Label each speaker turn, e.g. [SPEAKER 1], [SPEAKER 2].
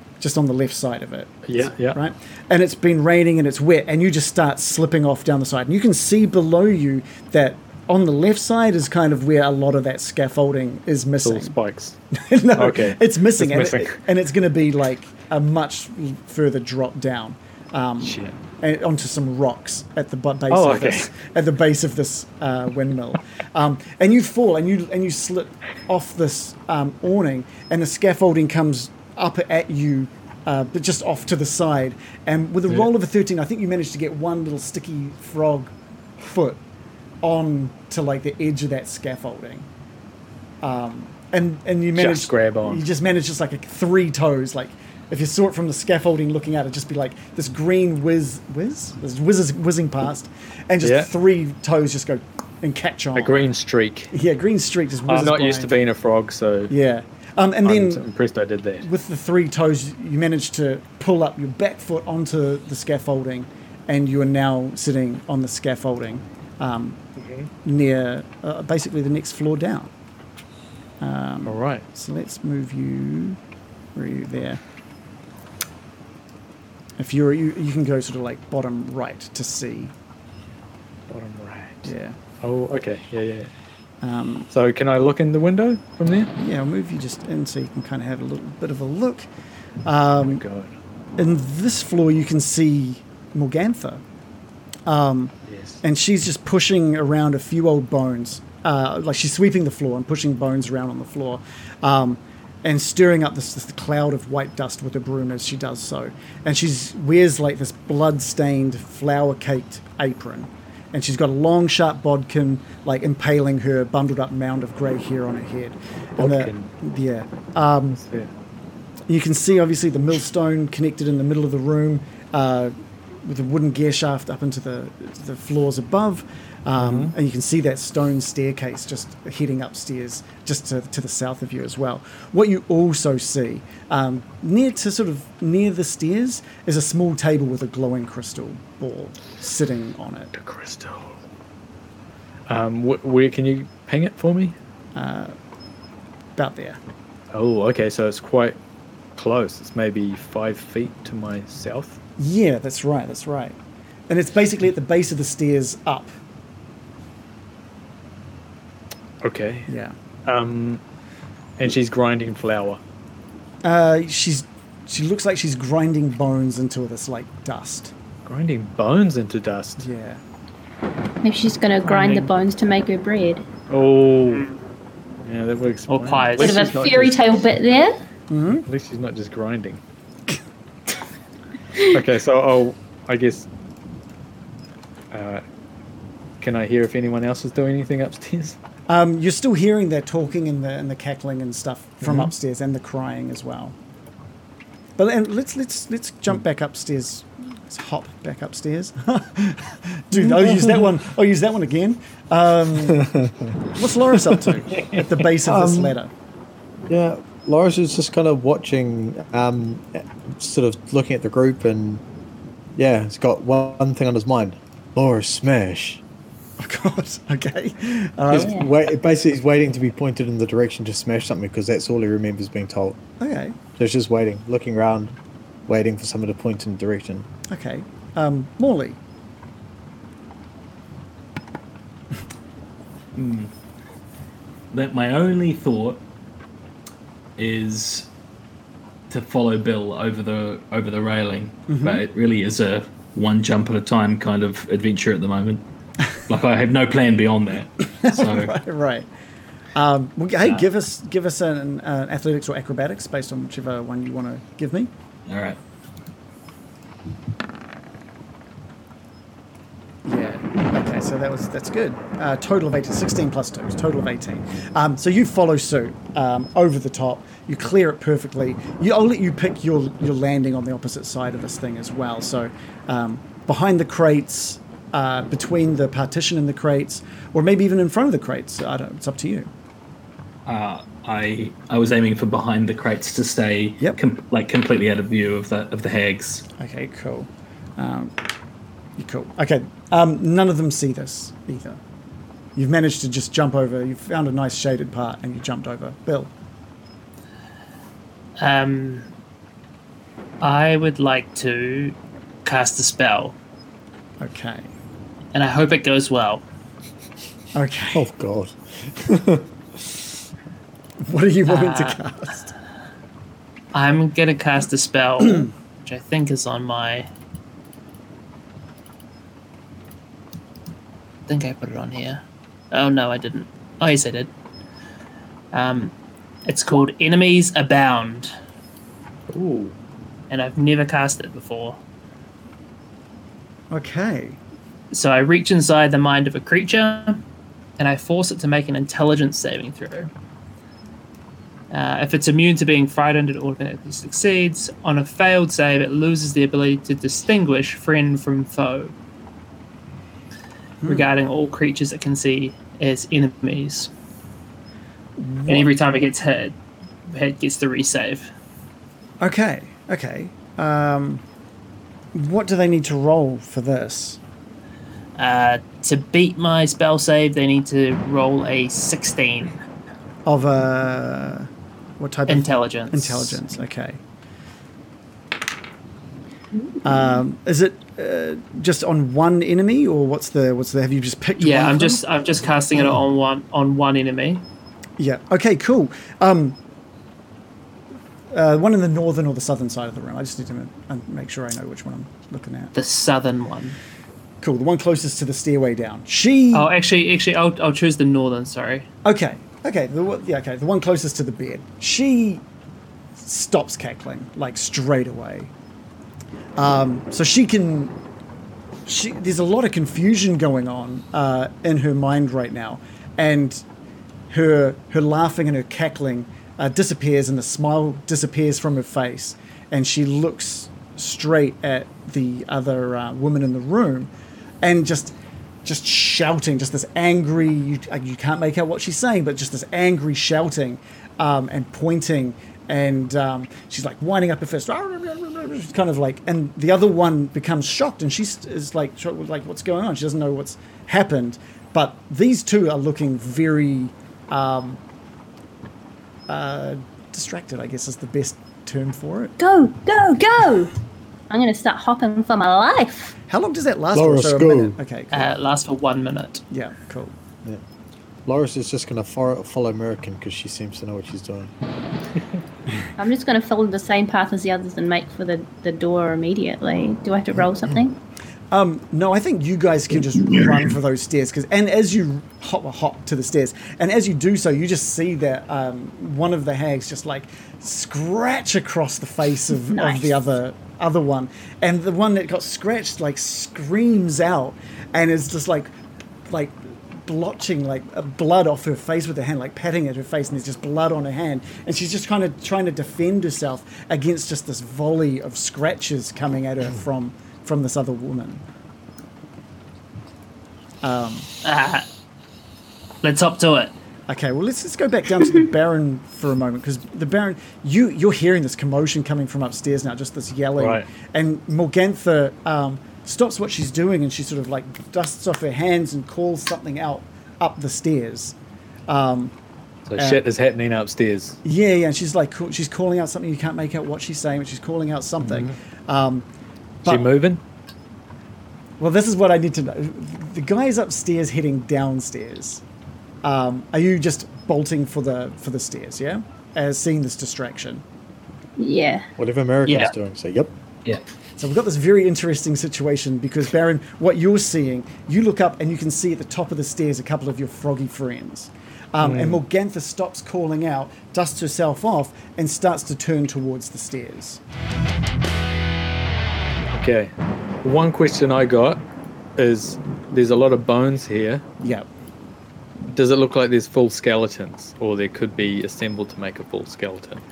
[SPEAKER 1] just on the left side of it.
[SPEAKER 2] Yeah, yeah.
[SPEAKER 1] Right? And it's been raining and it's wet, and you just start slipping off down the side. And you can see below you that on the left side is kind of where a lot of that scaffolding is
[SPEAKER 2] It's all
[SPEAKER 1] missing.
[SPEAKER 2] spikes.
[SPEAKER 1] no,
[SPEAKER 2] Okay.
[SPEAKER 1] it's missing,
[SPEAKER 2] It's
[SPEAKER 1] and, it-
[SPEAKER 2] missing.
[SPEAKER 1] and it's going to be like a much l- further drop down, um, and onto some rocks at the bu- base
[SPEAKER 2] Oh,
[SPEAKER 1] of
[SPEAKER 2] okay.
[SPEAKER 1] this, at the base of this uh, windmill, um, and you fall and you and you slip off this um, awning, and the scaffolding comes up at you. Uh, but just off to the side, and with a
[SPEAKER 2] Yeah.
[SPEAKER 1] roll of a thirteen, I think you managed to get one little sticky frog foot on to like the edge of that scaffolding, um, and and you
[SPEAKER 2] Just
[SPEAKER 1] manage
[SPEAKER 2] grab on.
[SPEAKER 1] You just manage just like a, three toes. Like if you saw it from the scaffolding looking out, it'd just be like this green whiz whiz this whiz is whizzing past, and just
[SPEAKER 2] Yeah.
[SPEAKER 1] three toes just go and catch on.
[SPEAKER 2] A green streak.
[SPEAKER 1] yeah, green streak just whizzes
[SPEAKER 2] I'm not used to
[SPEAKER 1] by.
[SPEAKER 2] being a frog, so
[SPEAKER 1] Yeah, um, and
[SPEAKER 2] I'm
[SPEAKER 1] then
[SPEAKER 2] impressed I did that.
[SPEAKER 1] with the three toes, you manage to pull up your back foot onto the scaffolding, and you are now sitting on the scaffolding um, near uh, basically the next floor down. Um,
[SPEAKER 2] All right.
[SPEAKER 1] So let's move you. Where are you there? If you're, you you can go sort of like bottom right to see.
[SPEAKER 2] Bottom right.
[SPEAKER 1] Yeah.
[SPEAKER 2] Oh, okay. Yeah, yeah.
[SPEAKER 1] Um,
[SPEAKER 2] so can I look in the window from there?
[SPEAKER 1] Yeah, I'll move you just in so you can kind of have a little bit of a look. Um,
[SPEAKER 2] God.
[SPEAKER 1] In this floor, you can see Morgantha. Um,
[SPEAKER 2] Yes.
[SPEAKER 1] And she's just pushing around a few old bones. Uh, like she's sweeping the floor and pushing bones around on the floor um, and stirring up this, this cloud of white dust with a broom as she does so. And she's wears like this blood stained, flour caked apron. And she's got a long, sharp bodkin, like impaling her bundled up mound of grey hair on her head. And the- yeah. Um, you can see obviously the millstone connected in the middle of the room uh, with a wooden gear shaft up into the, the floors above. Um, And you can see that stone staircase just heading upstairs, just to, to the south of you as well. What you also see um, near to sort of near the stairs is a small table with a glowing crystal ball sitting on it. The
[SPEAKER 2] crystal. Um, wh- where can you ping it for me?
[SPEAKER 1] Uh, about there.
[SPEAKER 2] Oh, okay. So it's quite close. It's maybe five feet to my south.
[SPEAKER 1] Yeah, that's right. That's right. And it's basically at the base of the stairs up.
[SPEAKER 2] Okay.
[SPEAKER 1] Yeah.
[SPEAKER 2] Um, and she's grinding flour.
[SPEAKER 1] Uh, she's she looks like she's grinding bones into this like dust.
[SPEAKER 2] Grinding bones into dust.
[SPEAKER 1] Yeah.
[SPEAKER 3] Maybe she's going to grind the
[SPEAKER 2] Grinding.
[SPEAKER 3] bones to make her bread.
[SPEAKER 2] Oh. Yeah, that would explain. Or
[SPEAKER 3] pies. Bit of a fairy tale bit there.
[SPEAKER 2] At least she's not just grinding. okay, so I'll, I guess. Uh, can I hear if anyone else is doing anything upstairs?
[SPEAKER 1] Um, you're still hearing their talking and the and the cackling and stuff from
[SPEAKER 2] Mhm.
[SPEAKER 1] upstairs and the crying as well. But and let's let's let's jump back upstairs. Let's hop back upstairs. Dude, I'll use that one. I'll use that one again. Um, what's Loris up to at the base of this
[SPEAKER 4] Um,
[SPEAKER 1] ladder?
[SPEAKER 4] Yeah, Loris is just kind of watching, um, sort of looking at the group, and yeah, he's got one thing on his mind: Loris smash.
[SPEAKER 1] Oh God! Okay. Um,
[SPEAKER 4] He's
[SPEAKER 1] Alright.
[SPEAKER 4] wait, basically he's waiting to be pointed in the direction to smash something because that's all he remembers being told.
[SPEAKER 1] Okay.
[SPEAKER 4] So he's just waiting, looking around, waiting for someone to point in the direction.
[SPEAKER 1] Okay. Um, Morley.
[SPEAKER 5] Hmm. That my only thought is to follow Bill over the over the railing,
[SPEAKER 1] Mhm.
[SPEAKER 5] but it really is a one jump at a time kind of adventure at the moment. like I have no plan beyond that. So
[SPEAKER 1] right, right. Um, well, hey,
[SPEAKER 5] Nah.
[SPEAKER 1] give us give us an, uh, athletics or acrobatics based on whichever one you want to give me.
[SPEAKER 5] all right.
[SPEAKER 1] Yeah. Okay, so that was that's good. Uh, total of 18, 16 plus two, it's a total of 18. Um, so you follow suit um, over the top. You clear it perfectly. You, I'll let you pick your your landing on the opposite side of this thing as well. So um, behind the crates, uh, between the partition and the crates, or maybe even in front of the crates. I don't. It's up to you.
[SPEAKER 5] Uh, I I was aiming for behind the crates to stay com- like completely out of view of the of the hags.
[SPEAKER 1] Okay, cool. Um, cool. Okay, um, none of them see this either. You've managed to just jump over. You've found a nice shaded part and you jumped over. Bill.
[SPEAKER 6] Um, I would like to cast a spell,
[SPEAKER 1] Okay.
[SPEAKER 6] and I hope it goes well.
[SPEAKER 1] Okay.
[SPEAKER 4] Oh god.
[SPEAKER 1] What are you wanting to
[SPEAKER 6] Uh,
[SPEAKER 1] cast?
[SPEAKER 6] I'm gonna cast a spell, which I think is on my. I think I put it on here. Oh no, I didn't. Oh yes, I did. Um, it's called Enemies Abound.
[SPEAKER 5] Ooh.
[SPEAKER 6] And I've never cast it before.
[SPEAKER 1] Okay.
[SPEAKER 6] So I reach inside the mind of a creature, and I force it to make an intelligence saving throw. Uh, if it's immune to being frightened, it automatically succeeds. On a failed save, it loses the ability to distinguish friend from foe, regarding all creatures it can see as enemies. And every time it gets hit, it gets the resave.
[SPEAKER 1] Okay. Okay. Um, what do they need to roll for this?
[SPEAKER 6] Uh, to beat my spell save, they need to roll a 16.
[SPEAKER 1] Of uh, what type
[SPEAKER 6] Intelligence.
[SPEAKER 1] of intelligence? Okay. Um, is it uh, just on one enemy, or what's the what's the? Have you just picked?
[SPEAKER 6] Yeah,
[SPEAKER 1] one
[SPEAKER 6] I'm
[SPEAKER 1] of them?
[SPEAKER 6] just I'm just casting it on one on one enemy.
[SPEAKER 1] Yeah. Okay. Cool. Um, uh, one in the northern or the southern side of the room. I just need to ma- uh, make sure I know which one I'm looking at.
[SPEAKER 6] The southern one.
[SPEAKER 1] Cool. The one closest to the stairway down. She.
[SPEAKER 6] Oh, actually, actually, I'll, I'll choose the northern. Sorry.
[SPEAKER 1] Okay. Okay. The one- yeah. Okay. The one closest to the bed. She stops cackling like straight away. Um, so she can. She, there's a lot of confusion going on uh, in her mind right now, and her her laughing and her cackling uh, disappears, and the smile disappears from her face, and she looks straight at the other uh, woman in the room, and just just shouting, just this angry. You, uh, you can't make out what she's saying, but just this angry shouting um, and pointing, and um, she's like winding up her fist. She's kind of like, and the other one becomes shocked, and she is like, shocked, like, what's going on? She doesn't know what's happened. But these two are looking very um, uh, distracted. I guess is the best term for it.
[SPEAKER 3] Go, go, go! I'm gonna start hopping for my life.
[SPEAKER 1] How long does that last?
[SPEAKER 4] Laura,
[SPEAKER 1] for? So a
[SPEAKER 4] go.
[SPEAKER 1] minute. Okay. Cool.
[SPEAKER 6] Uh, it lasts for one minute.
[SPEAKER 1] yeah. Cool.
[SPEAKER 4] Yeah. Loris is just going to follow, follow Merkin because she seems to know what she's doing.
[SPEAKER 3] I'm just gonna follow the same path as the others and make for the, the door immediately. Do I have to roll something?
[SPEAKER 1] Um, no, I think you guys can just run for those stairs because, and as you hop hop to the stairs, and as you do so, you just see that um, one of the hags just like scratch across the face of, of the other other one, and the one that got scratched like screams out and is just like like blotching like uh, blood off her face with her hand, like patting at her face, and there's just blood on her hand, and she's just kind of trying to defend herself against just this volley of scratches coming at her from from this other woman. Um,
[SPEAKER 6] Ah, let's hop to it.
[SPEAKER 1] Okay, well let's let's go back down to the Baron for a moment because the Baron, you you're hearing this commotion coming from upstairs now, just this yelling,
[SPEAKER 2] Right.
[SPEAKER 1] and Morgantha um, stops what she's doing and she sort of like dusts off her hands and calls something out up the stairs. Um,
[SPEAKER 2] So
[SPEAKER 1] uh,
[SPEAKER 2] shit is happening upstairs.
[SPEAKER 1] yeah, yeah. And she's like, ca- she's calling out something. You can't make out what she's saying, but she's calling out something. Um,
[SPEAKER 2] Is she
[SPEAKER 1] but-
[SPEAKER 2] moving?
[SPEAKER 1] well, this is what I need to know. The guy's upstairs heading downstairs. Um, are you just bolting for the for the stairs? Yeah, as seeing this distraction.
[SPEAKER 3] Yeah.
[SPEAKER 4] Whatever American's
[SPEAKER 1] Yeah.
[SPEAKER 4] doing. So, yep.
[SPEAKER 5] Yeah.
[SPEAKER 1] So we've got this very interesting situation because Baron, what you're seeing, you look up and you can see at the top of the stairs a couple of your froggy friends. Um,
[SPEAKER 4] Mm.
[SPEAKER 1] And Morgantha stops calling out, dusts herself off, and starts to turn towards the stairs.
[SPEAKER 2] Okay. One question I got is there's a lot of bones here.
[SPEAKER 1] Yeah.
[SPEAKER 2] Does it look like there's full skeletons or there could be assembled to make a full skeleton?